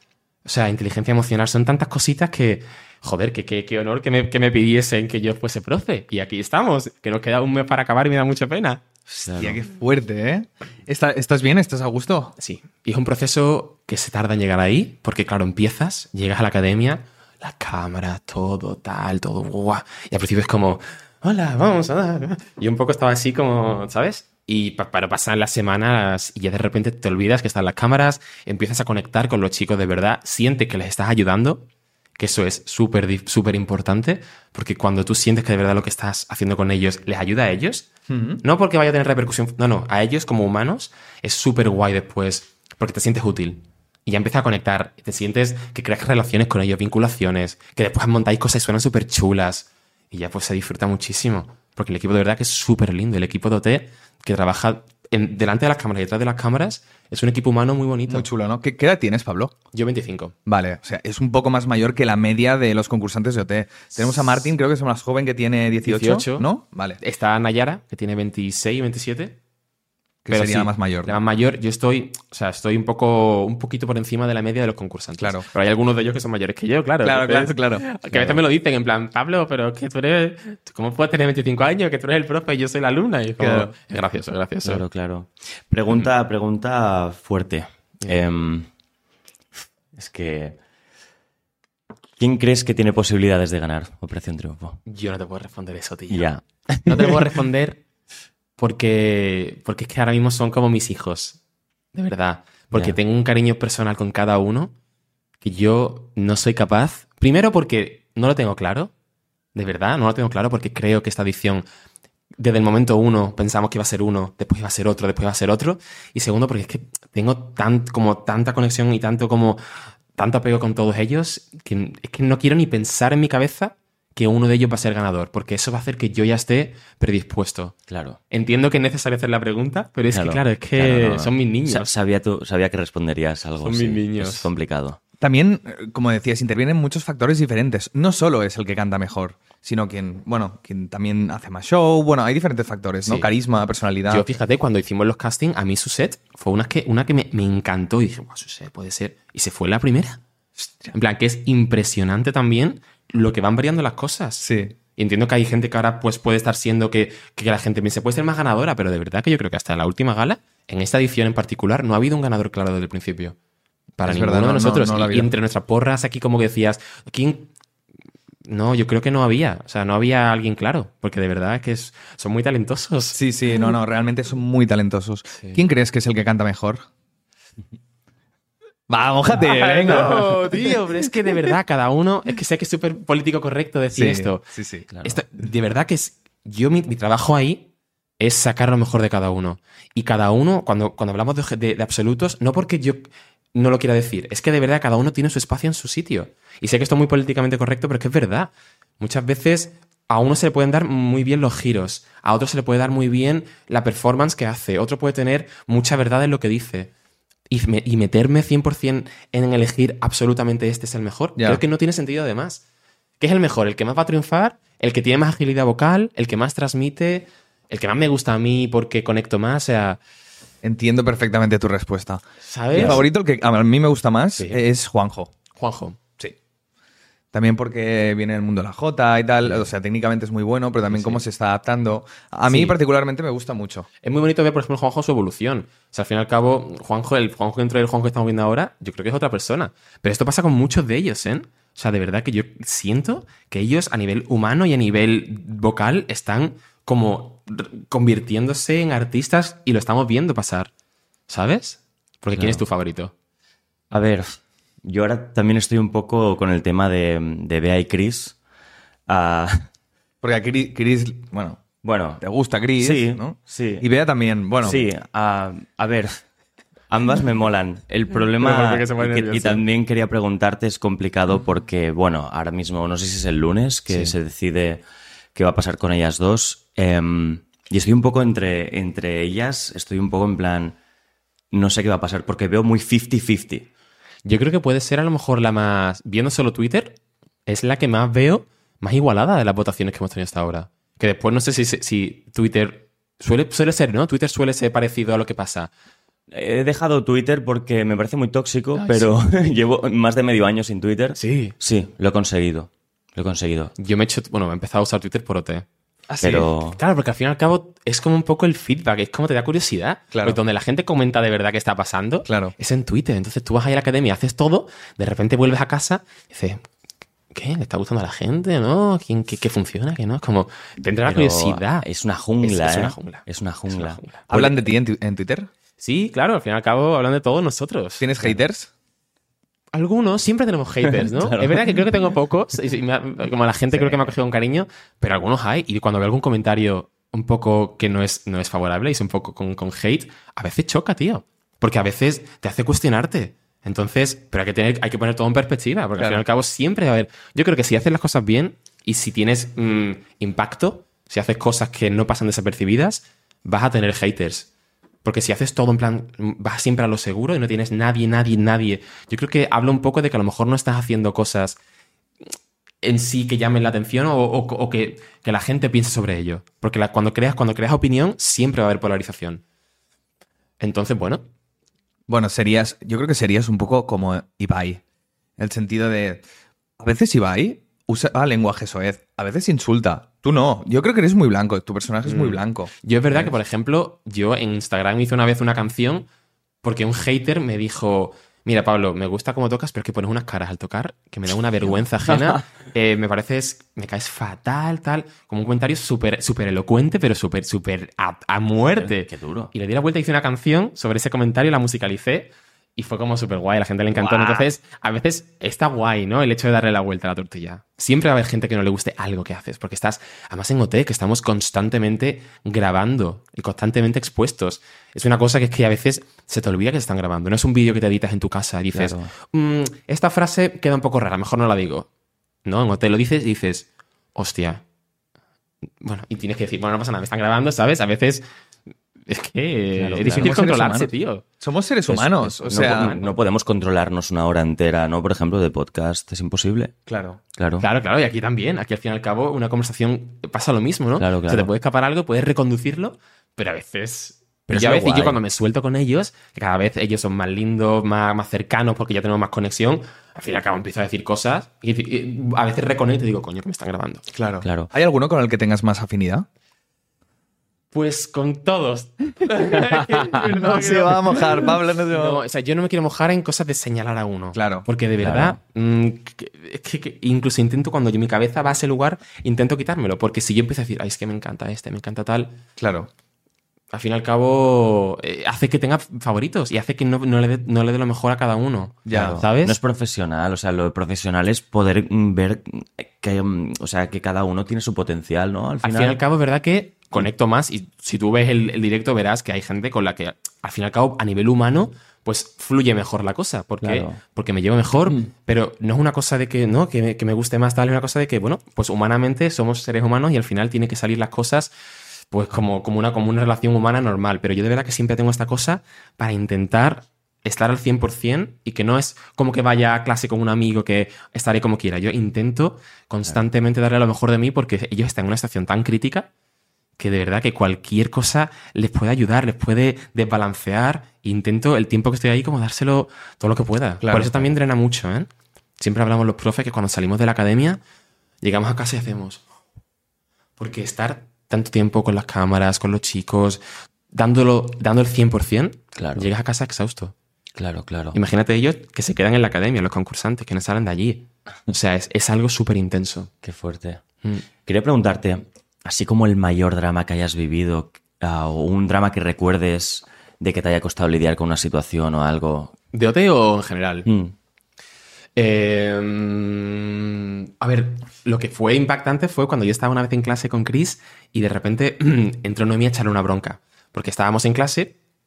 O sea, inteligencia emocional son tantas cositas que, joder, que, que- qué honor que me, que me pidiesen que yo fuese profe. Y aquí estamos, que nos queda un mes para acabar y me da mucha pena. Hostia, qué fuerte, ¿eh? ¿Está- ¿Estás bien? ¿Estás a gusto? Sí. Y es un proceso que se tarda en llegar ahí, porque claro, empiezas, llegas a la academia, la cámara, todo tal, todo guau. Y al principio es como, hola, vamos a dar. Yo un poco estaba así como, ¿sabes? Y pa- para pasar las semanas y ya de repente te olvidas que están las cámaras, empiezas a conectar con los chicos de verdad, sientes que les estás ayudando, que eso es súper, dif- súper importante, porque cuando tú sientes que de verdad lo que estás haciendo con ellos les ayuda a ellos, no porque vaya a tener repercusión, no, no, a ellos como humanos es súper guay después porque te sientes útil. Y ya empiezas a conectar, y te sientes que creas relaciones con ellos, vinculaciones, que después montáis cosas y suenan súper chulas. Y ya pues se disfruta muchísimo, porque el equipo de verdad que es súper lindo. El equipo de OT que trabaja en- delante de las cámaras y detrás de las cámaras es un equipo humano muy bonito. Muy chulo, ¿no? ¿Qué, qué edad tienes, Pablo? Yo 25. Vale, o sea, es un poco más mayor que la media de los concursantes de OT. Tenemos a Martín, creo que es el más joven que tiene 18, 18. ¿no? Vale. Está Nayara, que tiene 26, 27. Que Pero sería sí, la más mayor. La más mayor, yo estoy, o sea, estoy un poco, un poquito por encima de la media de los concursantes. Claro. Pero hay algunos de ellos que son mayores que yo, claro. Claro, Entonces, claro, Que claro. a veces me lo dicen en plan, Pablo, pero es que tú eres, ¿tú ¿cómo puedes tener 25 años? Que tú eres el profe y yo soy la alumna. Y es como, Claro. es gracioso, es gracioso. Claro, claro. Pregunta, pregunta fuerte. Em, es que. ¿Quién crees que tiene posibilidades de ganar Operación Triunfo? Yo no te puedo responder eso, tío. Ya. No te puedo responder porque, porque es que ahora mismo son como mis hijos. De verdad. Porque Ya. tengo un cariño personal con cada uno que yo no soy capaz. Primero porque no lo tengo claro. De verdad, no lo tengo claro porque creo que esta edición, desde el momento uno, pensamos que iba a ser uno, después iba a ser otro, después iba a ser otro. Y segundo porque es que tengo tan, como tanta conexión y tanto como tanto apego con todos ellos que es que no quiero ni pensar en mi cabeza que uno de ellos va a ser ganador, porque eso va a hacer que yo ya esté predispuesto. Claro. Entiendo que es necesario hacer la pregunta, pero es que, claro, es que claro, no, no. son mis niños. Sa- sabía, tú- sabía que responderías algo Son así. mis niños. Es complicado. También, eh, como decías, intervienen muchos factores diferentes. No solo es el que canta mejor, sino quien, bueno, quien también hace más show. Bueno, hay diferentes factores, ¿no? Sí. Carisma, personalidad. Yo, fíjate, cuando hicimos los castings, a mí Suset fue una que, una que me, me encantó. Y dije, wow, Suset puede ser. Y se fue la primera. En plan, que es impresionante también lo que van variando las cosas. Sí. Y entiendo que hay gente que ahora pues, puede estar siendo que, que la gente piense, puede ser más ganadora, pero de verdad que yo creo que hasta la última gala, en esta edición en particular, no ha habido un ganador claro desde el principio. Para Es ninguno verdad, de no, no, nosotros. no lo ha Y- y habido. entre nuestras porras, aquí como que decías, ¿quién? No, yo creo que no había. O sea, no había alguien claro. Porque de verdad es que es- son muy talentosos. Sí, sí, no, no, realmente son muy talentosos. ¿Quién crees que es el que canta mejor? Va, mójate, venga. No, tío, pero es que de verdad, cada uno. Es que sé que es súper político correcto decir esto. Sí, sí. Claro. Esto, de verdad que es. Yo, mi, mi trabajo ahí es sacar lo mejor de cada uno. Y cada uno, cuando, cuando hablamos de, de- de absolutos, no porque yo no lo quiera decir, es que de verdad cada uno tiene su espacio en su sitio. Y sé que esto es muy políticamente correcto, pero es que es verdad. Muchas veces a uno se le pueden dar muy bien los giros, a otro se le puede dar muy bien la performance que hace, otro puede tener mucha verdad en lo que dice. Y, me- y meterme 100% en elegir absolutamente este es el mejor, Ya. creo que no tiene sentido además. ¿Qué es el mejor? ¿El que más va a triunfar? ¿El que tiene más agilidad vocal? ¿El que más transmite? ¿El que más me gusta a mí porque conecto más? O sea, Entiendo perfectamente tu respuesta. ¿sabes? Mi favorito, el que a mí me gusta más, Sí. es Juanjo. Juanjo. Sí. También porque viene del mundo de la J y tal. O sea, técnicamente es muy bueno, pero también Sí, sí. cómo se está adaptando. A mí Sí. particularmente me gusta mucho. Es muy bonito ver, por ejemplo, Juanjo su evolución. O sea, al fin y al cabo, Juanjo, el Juanjo dentro del Juanjo que estamos viendo ahora, yo creo que es otra persona. Pero esto pasa con muchos de ellos, ¿eh? O sea, de verdad que yo siento que ellos a nivel humano y a nivel vocal están como r- convirtiéndose en artistas y lo estamos viendo pasar. ¿Sabes? Porque ¿quién Claro. es tu favorito? A ver, yo ahora también estoy un poco con el tema de, de Bea y Chris. Ah, Porque a Chris, Chris, bueno, bueno, te gusta Chris, Sí, ¿no? sí. Y Bea también, bueno. sí, ah, a ver, ambas me molan. El Pero problema porque se pone y, que- y nervioso. también quería preguntarte es complicado porque, bueno, ahora mismo no sé si es el lunes que Sí. se decide qué va a pasar con ellas dos. Em, y estoy un poco entre, entre ellas, estoy un poco en plan, no sé qué va a pasar porque veo muy 50-50. Yo creo que puede ser a lo mejor la más. Viendo solo Twitter, es la que más veo más igualada de las votaciones que hemos tenido hasta ahora. Que después no sé si, si Twitter. Suele, suele ser, ¿no? Twitter suele ser parecido a lo que pasa. He dejado Twitter porque me parece muy tóxico, Ay, pero llevo más de medio año sin Twitter. Sí. Sí, lo he conseguido. Lo he conseguido. Yo me he hecho. Bueno, me he empezado a usar Twitter por E. OT. Ah, sí. Pero Claro, porque al fin y al cabo es como un poco el feedback, es como te da curiosidad. Claro. Porque donde la gente comenta de verdad qué está pasando Claro. es en Twitter. Entonces tú vas ahí a la academia, haces todo, de repente vuelves a casa y dices, ¿qué? ¿Le está gustando a la gente? ¿No? ¿Quién- qué, qué funciona? ¿Qué no? Es como, tendrá la pero curiosidad. Es una jungla, Es- es ¿eh? una jungla. Es una jungla. Es una jungla. ¿Hablan de ti en, tu- en Twitter? Sí, claro, al fin y al cabo hablan de todos nosotros. ¿Tienes haters? Algunos siempre tenemos haters, ¿no? Es verdad que creo que tengo pocos, y- y me ha- como la gente creo que me ha cogido con cariño, pero algunos hay. Y cuando veo algún comentario un poco que no es, no es favorable y es un poco con, con hate, a veces choca, tío. Porque a veces te hace cuestionarte. Entonces, pero hay que, tener, hay que poner todo en perspectiva, porque Claro. al fin y al cabo siempre, a ver, yo creo que si haces las cosas bien y si tienes mm, impacto, si haces cosas que no pasan desapercibidas, vas a tener haters. Porque si haces todo en plan, mm, vas siempre a lo seguro y no tienes nadie, nadie, nadie. Yo creo que habla un poco de que a lo mejor no estás haciendo cosas en sí que llamen la atención o, o- o que, que la gente piense sobre ello. Porque la- cuando, creas, cuando creas opinión, siempre va a haber polarización. Entonces, bueno, Bueno, serías, yo creo que serías un poco como Ibai. En el sentido de, a veces Ibai usa ah, lenguaje soez, a veces insulta. Tú no, yo creo que eres muy blanco, tu personaje es muy blanco. Yo es verdad que, por ejemplo, yo en Instagram hice una vez una canción porque un hater me dijo, mira Pablo, me gusta cómo tocas, pero es que pones unas caras al tocar que me da una vergüenza ajena, Eh, me pareces, me caes fatal, tal, como un comentario súper súper elocuente, pero súper, súper a, a muerte. Qué duro. Y le di la vuelta, hice una canción sobre ese comentario, la musicalicé y fue como súper guay, a la gente le encantó. Entonces, a veces está guay, ¿no? El hecho de darle la vuelta a la tortilla. Siempre va a haber gente que no le guste algo que haces, porque estás, además en OT, que estamos constantemente grabando y constantemente expuestos. Es una cosa que es que a veces se te olvida que se están grabando. No es un vídeo que te editas en tu casa y dices, Claro. "Mm, esta frase queda un poco rara, mejor no la digo. No, en OT lo dices y dices, hostia. Bueno, y tienes que decir, bueno, no pasa nada, me están grabando, ¿sabes? A veces es que Claro, es difícil claro. controlarse, Somos seres tío. Somos seres Es- humanos, es- o no sea, po- "Ah, no, podemos controlarnos una hora entera, ¿no? Por ejemplo, de podcast. Es imposible. Claro. Claro. Claro, claro, y aquí también. Aquí al fin y al cabo, una conversación pasa lo mismo, ¿no? Claro, Se te claro. puede escapar algo, puedes reconducirlo, pero a veces. Pero y yo es a lo veces, yo guay. cuando me suelto con ellos, que cada vez ellos son más lindos, más, más cercanos, porque ya tenemos más conexión, al fin y al cabo empiezo a decir cosas y, y- y a veces reconecto y digo, coño, que me están grabando. claro. Claro. ¿Hay alguno con el que tengas más afinidad? Pues con todos. no a mojar, Pablo, no se No, o sea, yo no me quiero mojar en cosas de señalar a uno. Claro. Porque de verdad, mm, que- es que, que incluso intento cuando yo- mi cabeza va a ese lugar, intento quitármelo. Porque si yo empiezo a decir, ay, es que me encanta este, me encanta tal, Claro. al fin y al cabo eh, hace que tenga favoritos y hace que no, no le dé no le dé lo mejor a cada uno. Ya. Claro. ¿Sabes? No es profesional, o sea, lo profesional es poder mm, ver que, mm, o sea, que cada uno tiene su potencial, ¿no? Al Al final, fin y al cabo, es verdad que conecto más y si tú ves el, el directo verás que hay gente con la que, al fin y al cabo, a nivel humano, pues fluye mejor la cosa. porque Claro. Mm. Porque me llevo mejor, pero no es una cosa de que, ¿no? Que me, que me guste más tal, es una cosa de que, bueno, pues humanamente somos seres humanos y al final tiene que salir las cosas pues como, como, una, como una relación humana normal. Pero yo de verdad que siempre tengo esta cosa para intentar estar al 100% y que no es como que vaya a clase con un amigo que estaré como quiera. Yo intento constantemente darle lo mejor de mí porque ellos están en una situación tan crítica que de verdad que cualquier cosa les puede ayudar, les puede desbalancear. Intento el tiempo que estoy ahí como dárselo todo lo que pueda. Claro. Por eso también drena mucho, ¿eh? Siempre hablamos los profes que cuando salimos de la academia llegamos a casa y hacemos... Porque estar tanto tiempo con las cámaras, con los chicos, dándolo, dando el 100%, Claro. llegas a casa exhausto. Claro, claro. Imagínate ellos que se quedan en la academia, los concursantes, que no salen de allí. O sea, es, es algo súper intenso. Qué fuerte. Mm. Quería preguntarte, así como el mayor drama que hayas vivido, ah, o un drama que recuerdes de que te haya costado lidiar con una situación o algo. ¿De OT o en general? Mm, Eh, mm, a ver, lo que fue impactante fue cuando yo estaba una vez en clase con Chris y de repente entró Noemi a echarle una bronca. Porque estábamos en clase